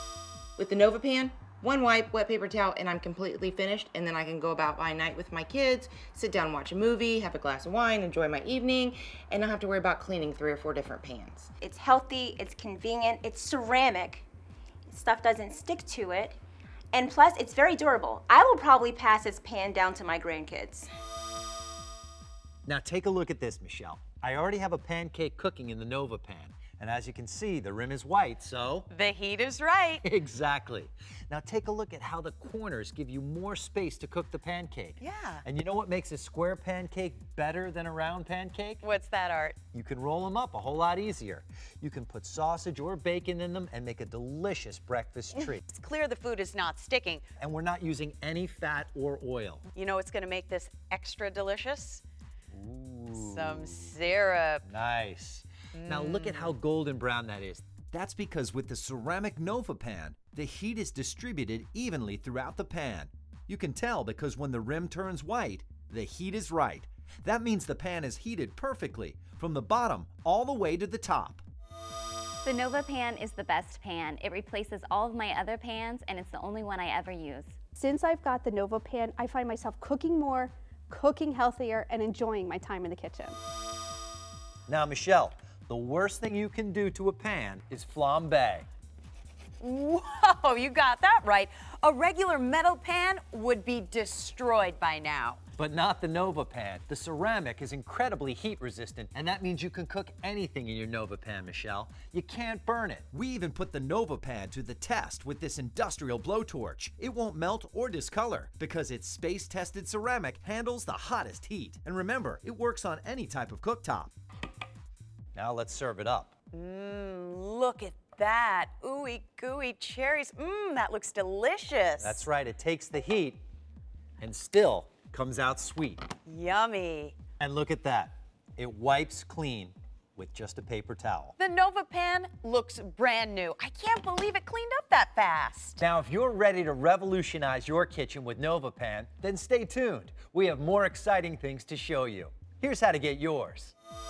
With the Nova Pan, one wipe, wet paper towel, and I'm completely finished. And then I can go about my night with my kids, sit down, watch a movie, have a glass of wine, enjoy my evening, and not have to worry about cleaning three or four different pans. It's healthy, it's convenient, it's ceramic. Stuff doesn't stick to it. And plus, it's very durable. I will probably pass this pan down to my grandkids. Now take a look at this, Michelle. I already have a pancake cooking in the Nova pan. And as you can see, the rim is white, so. The heat is right. Exactly. Now take a look at how the corners give you more space to cook the pancake. Yeah. And you know what makes a square pancake better than a round pancake? What's that, Art? You can roll them up a whole lot easier. You can put sausage or bacon in them and make a delicious breakfast treat. It's clear the food is not sticking. and we're not using any fat or oil. You know what's going to make this extra delicious? Ooh. Some syrup. Nice. Now look at how mm. golden brown that is. That's because with the ceramic Nova pan, the heat is distributed evenly throughout the pan. You can tell because when the rim turns white, the heat is right. That means the pan is heated perfectly from the bottom all the way to the top. The Nova pan is the best pan. It replaces all of my other pans and it's the only one I ever use. Since I've got the Nova pan, I find myself cooking more, cooking healthier, and enjoying my time in the kitchen. Now, Michelle, the worst thing you can do to a pan is flambe. Whoa, you got that right. A regular metal pan would be destroyed by now. But not the Nova pan. The ceramic is incredibly heat resistant, and that means you can cook anything in your Nova pan, Michelle. You can't burn it. We even put the Nova pan to the test with this industrial blowtorch. It won't melt or discolor because its space tested ceramic handles the hottest heat. And remember, it works on any type of cooktop. Now let's serve it up. Mmm, look at that. Ooey gooey cherries. Mmm, that looks delicious. That's right, it takes the heat and still comes out sweet. Yummy. And look at that. It wipes clean with just a paper towel. The Nova pan looks brand new. I can't believe it cleaned up that fast. Now, if you're ready to revolutionize your kitchen with NovaPan, then stay tuned. We have more exciting things to show you. Here's how to get yours.